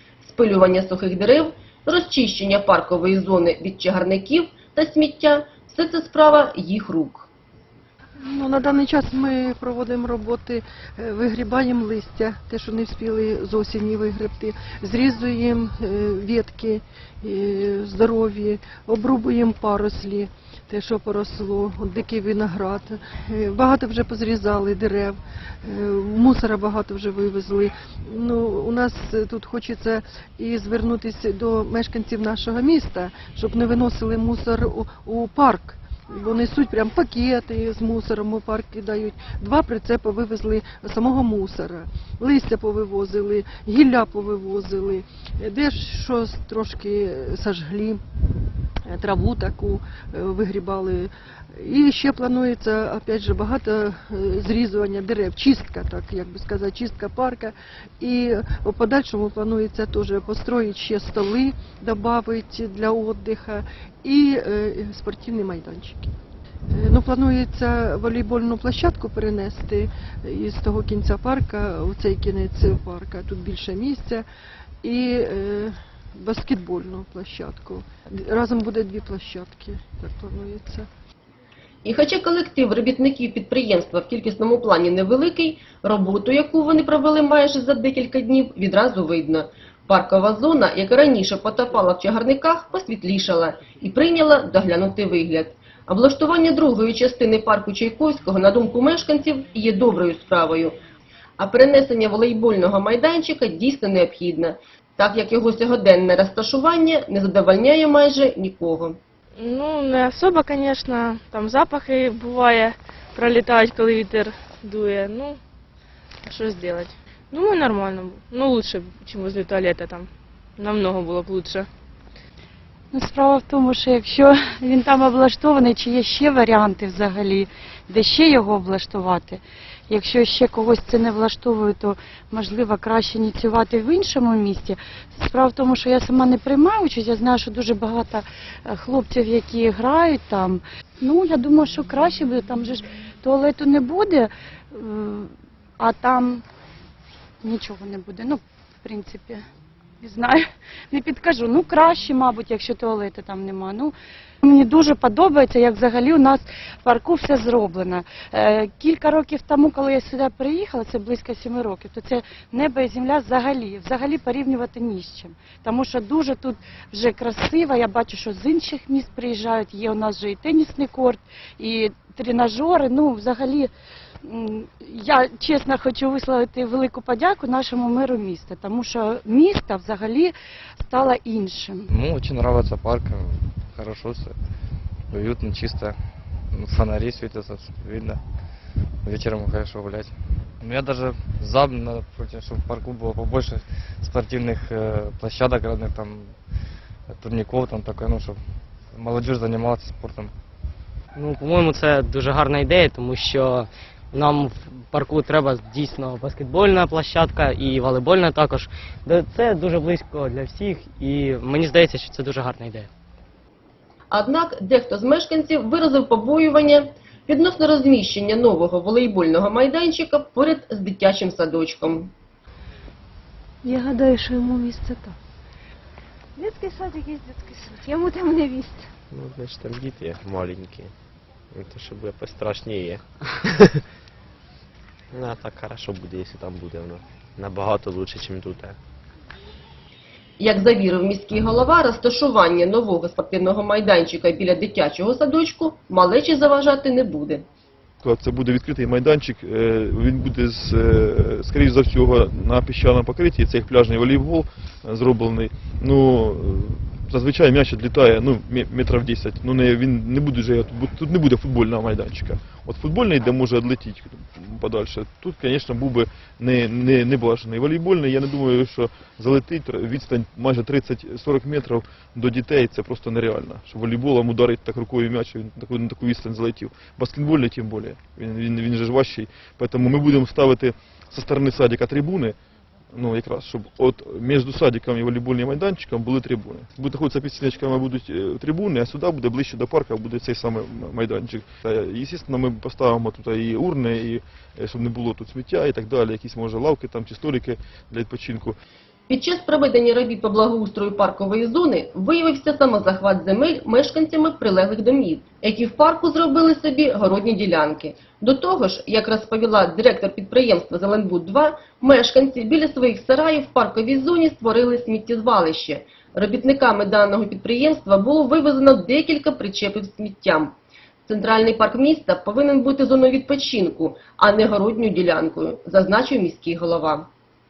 Спилювання сухих дерев, розчищення паркової зони від чагарників та сміття – все це справа їх рук. Ну, на даний час ми проводимо роботи, е, вигрібаємо листя, те, що не встигли з осені вигребти, зрізуємо е, ветки е, здорові, обрубуємо парослі, те, що поросло, дикий виноград. Багато вже позрізали дерев, мусора багато вже вивезли. Ну, у нас тут хочеться і звернутися до мешканців нашого міста, щоб не виносили мусор у парк. Бо несуть прям пакети з мусором у парк кидають. Два прицепи вивезли самого мусора. Листя повивозили, гілля повивозили, де ж щось трошки сожгли, е, траву таку е, вигрібали. І ще планується опять же багато е, зрізування дерев, чистка, так як би сказати, чистка парка. І у подальшому планується теж построїти ще столи, додати для відпочинку і е, спортивні майданчики. Ну, планується волейбольну площадку перенести із того кінця парка у цей кінець парка. Тут більше місця. І баскетбольну площадку. Разом буде дві площадки, так планується. І хоча колектив робітників підприємства в кількісному плані невеликий, роботу, яку вони провели майже за декілька днів, відразу видно. Паркова зона, яка раніше потопала в чагарниках, посвітлішала і прийняла доглянутий вигляд. Облаштування другої частини парку Чайковського, на думку мешканців, є доброю справою. А перенесення волейбольного майданчика дійсно необхідне, так як його сьогоденне розташування не задовольняє майже нікого. Ну, не особо, конечно. Там запахи буває, пролітають, коли вітер дує. Ну, а що зробити? Думаю, нормально. Ну, лучше, ніж возле туалета там. Намного було б лучше. Ну, справа в тому, що якщо він там облаштований, чи є ще варіанти взагалі, де ще його облаштувати. Якщо ще когось це не влаштовує, то можливо краще ініціювати в іншому місті. Справа в тому, що я сама не приймаю участь, я знаю, що дуже багато е, хлопців, які грають там. Ну, я думаю, що краще буде, там же ж туалету не буде, е, а там нічого не буде. Ну, в принципі. Не знаю, не підкажу. Ну краще, мабуть, якщо туалету там нема. Ну мені дуже подобається, як взагалі у нас в парку все зроблено. Е, кілька років тому, коли я сюди приїхала, це близько семи років, то це небо і земля взагалі, взагалі порівнювати ні з чим. Тому що дуже тут вже красиво. Я бачу, що з інших міст приїжджають. Є у нас вже і тенісний корт, і тренажери. Ну, взагалі я чесно хочу висловити велику подяку нашому меру міста, тому що місто взагалі стало іншим. Ну, дуже подобається парк, хорошо все, уютно, чисто, ну, фонарі світяться, видно. Вечером хорошо гулять. Ну, У меня даже зам, надо, в парку було побольше спортивных э, е, площадок разных, там, турніков, там таке, ну, щоб молодіж займалася спортом. Ну, по-моєму, це дуже гарна ідея, тому що нам в парку треба дійсно баскетбольна площадка і волейбольна також. Це дуже близько для всіх, і мені здається, що це дуже гарна ідея. Однак дехто з мешканців виразив побоювання відносно розміщення нового волейбольного майданчика поряд з дитячим садочком. Я гадаю, що йому місце там. Дитячий садик є дитячий садик. Йому там не місце. Ну, значить там діти маленькі. Ну, то що буде пострашніє. ну, так хорошо буде, якщо там буде воно. Набагато лучше, ніж тут. Як завірив міський голова, розташування нового спортивного майданчика біля дитячого садочку малечі заважати не буде. Це буде відкритий майданчик, е, він буде, з, е, скоріш за всього, на піщаному покритті, це як пляжний волейбол е, зроблений. Ну, е, зазвичай м'яч відлітає ну, метрів 10, ну не, він не буде вже, тут, тут не буде футбольного майданчика. От футбольний, де може відлетіти подальше, тут, звісно, був би не, не, не бажаний. Волейбольний, я не думаю, що залетить відстань майже 30-40 метрів до дітей, це просто нереально. Що волейболом ударить так рукою м'яч, він таку, на таку відстань залетів. Баскетбольний тим більше, він, він, він же ж важчий. Тому ми будемо ставити зі сторони садика трибуни, ну якраз, щоб от між садиком і волейбольним майданчиком були трибуни. Буде знаходитися під стіночками будуть е, трибуни, а сюди буде ближче до парку буде цей самий майданчик. І, звісно, ми поставимо тут і урни, і е, щоб не було тут сміття і так далі, якісь може лавки там чи столики для відпочинку. Під час проведення робіт по благоустрою паркової зони виявився самозахват земель мешканцями прилеглих домів, які в парку зробили собі городні ділянки. До того ж, як розповіла директор підприємства «Зеленбуд-2», мешканці біля своїх сараїв в парковій зоні створили сміттєзвалище. Робітниками даного підприємства було вивезено декілька причепів сміттям. Центральний парк міста повинен бути зоною відпочинку, а не городньою ділянкою, зазначив міський голова.